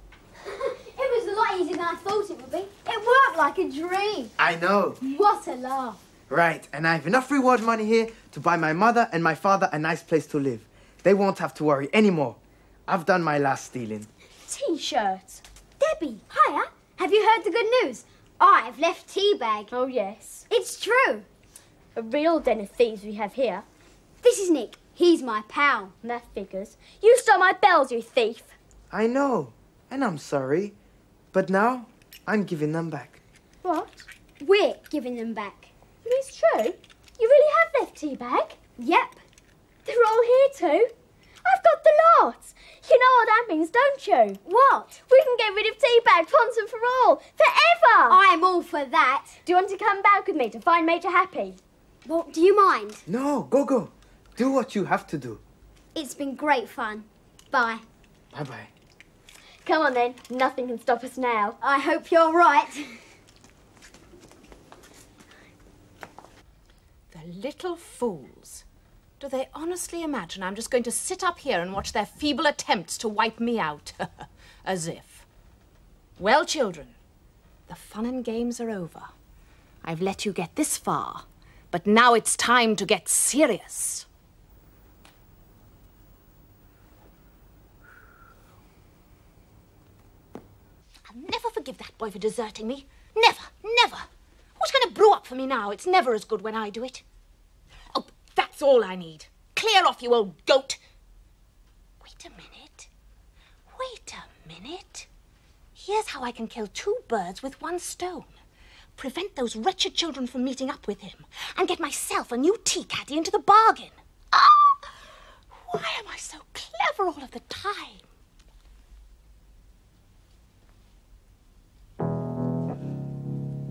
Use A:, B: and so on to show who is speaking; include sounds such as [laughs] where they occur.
A: [laughs]
B: it was a lot easier than I thought it would be. It worked like a dream.
C: I know.
B: What a laugh.
C: Right, and I have enough reward money here to buy my mother and my father a nice place to live. They won't have to worry anymore. I've done my last stealing.
A: T-shirt.
B: Debbie, hiya. Have you heard the good news? I've left T-Bag.
A: Oh, yes.
B: It's true.
A: A real den of thieves we have here.
B: This is Nick. He's my pal.
A: That figures. You stole my bells, you thief.
C: I know, and I'm sorry. But now, I'm giving them back.
A: What?
B: We're giving them back.
A: It's true. You really have left T-Bag?
B: Yep.
A: They're all here too. I've got the lot. You know what that means, don't you?
B: What?
A: We can get rid of T-Bag once and for all, forever.
B: I'm all for that.
A: Do you want to come back with me to find Major Happy?
B: Well, do you mind?
C: No, go, go. Do what you have to do.
B: It's been great fun. Bye.
C: Bye bye.
A: Come on then. Nothing can stop us now.
B: I hope you're right.
D: The little fools. Do they honestly imagine I'm just going to sit up here and watch their feeble attempts to wipe me out? [laughs] As if. Well, children, the fun and games are over. I've let you get this far, but now it's time to get serious. I'll never forgive that boy for deserting me. Never, never. Who's going to brew up for me now? It's never as good when I do it. Oh, that's all I need. Clear off, you old goat. Wait a minute. Wait a minute. Here's how I can kill two birds with one stone prevent those wretched children from meeting up with him, and get myself a new tea caddy into the bargain. Ah! Why am I so clever all of the time?